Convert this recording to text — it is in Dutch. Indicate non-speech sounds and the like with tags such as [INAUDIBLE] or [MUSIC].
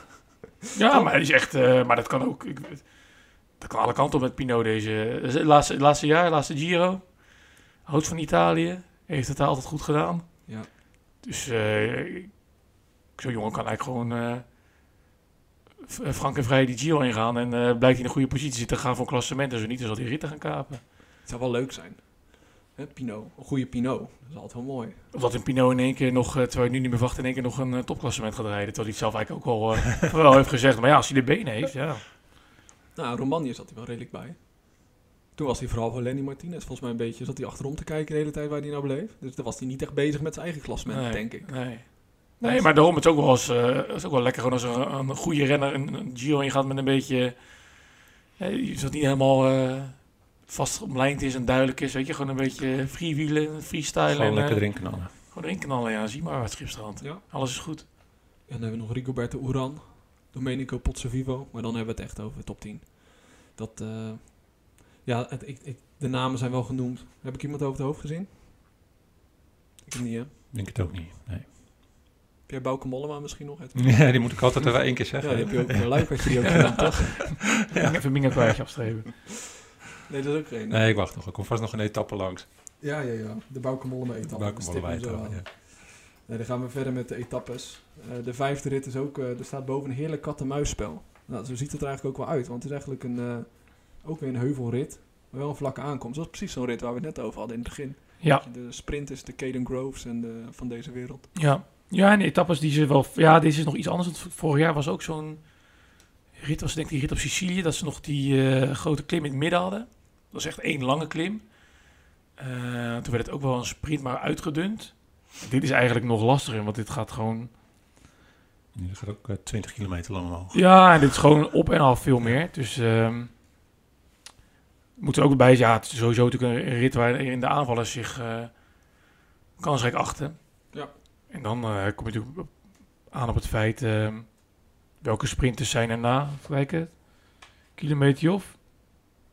Ja, maar, hij is echt, maar dat kan ook. Ik, dat kan alle kanten op met Pinot deze. laatste, laatste jaar, laatste Giro. Houdt van Italië. Heeft het altijd goed gedaan. Ja. Dus zo'n jongen kan eigenlijk gewoon frank en vrij die Giro ingaan. En eh, blijkt hij in een goede positie te gaan voor een klassement. En zo niet, dan zal hij ritten gaan kapen. Het zou wel leuk zijn. Hè, Pinot, een goede Pinot. Dat is altijd wel mooi. Of dat een Pinot in één keer nog, eh, terwijl je nu niet meer wacht, in één keer nog een eh, topklassement gaat rijden. Terwijl hij het zelf eigenlijk ook al eh, [LAUGHS] wel heeft gezegd. Maar ja, als hij de benen heeft, ja. Nou, Romandie zat hij wel redelijk bij. Toen was hij vooral voor Lenny Martinez volgens mij een beetje. Zat hij achterom te kijken de hele tijd waar hij nou bleef. Dus dan was hij niet echt bezig met zijn eigen klassement, Nee, denk ik. Nee. Nee, maar daarom het is ook wel eens, eh, het is ook wel lekker gewoon als er een, een goede renner een, een Giro ingaat met een beetje, eh, je zodat niet helemaal eh, vast omlijnd is en duidelijk is, weet je, gewoon een beetje freewheelen, freestyle Gewoon en lekker eh, erin knallen. gewoon erin knallen, ja, zie maar het schipstrand. Ja. Alles is goed. Ja, dan hebben we nog Rigoberto Uran, Domenico Pozzovivo, maar dan hebben we het echt over de top 10. Dat, eh, ja, het, ik, ik, de namen zijn wel genoemd. Heb ik iemand over het hoofd gezien? Ik heb niet, hè? Denk het ook niet. Nee. Pierre Bouke Mollema misschien nog? Het, [LAUGHS] Ja, die moet ik altijd even één keer ja, zeggen. die heb je ook een luikertje die ook [LAUGHS] gedaan, toch? Ja. Even Minga kwijtje afstrepen. Nee, dat is ook geen. Nee, ik wacht nog. Ik kom vast nog een etappe langs. Ja, ja, ja. De Bouke Mollema etappe. Wij zo trouwen, aan. ja. Nee, dan gaan we verder met de etappes. Eh, de vijfde rit is ook, eh, er staat boven een heerlijk kat-en-muisspel. Nou, zo ziet het er eigenlijk ook wel uit, want het is eigenlijk een, eh, ook weer een heuvelrit. Maar wel een vlakke aankomst. Dat is precies zo'n rit waar we het net over hadden in het begin. Ja, De sprinters, de Caden Groves en de, van deze wereld. ja. Ja, en de etappes die ze wel... Ja, deze is nog iets anders. Want vorig jaar was ook zo'n rit, was denk ik die rit op Sicilië, dat ze nog die eh, grote klim in het midden hadden. Dat was echt één lange klim. Eh, toen werd het ook wel een sprint, maar uitgedund. Dit is eigenlijk nog lastiger, want dit gaat gewoon... Die gaat ook eh, 20 kilometer lang omhoog. Ja, en dit is gewoon op en af veel meer. Dus ehm moeten we ook bij ja, het is sowieso natuurlijk een, rit waarin de aanvallers zich eh, kansrijk achten. En dan eh, kom je natuurlijk aan op het feit ehm, welke sprinters zijn er na. Kijken. Kilometer of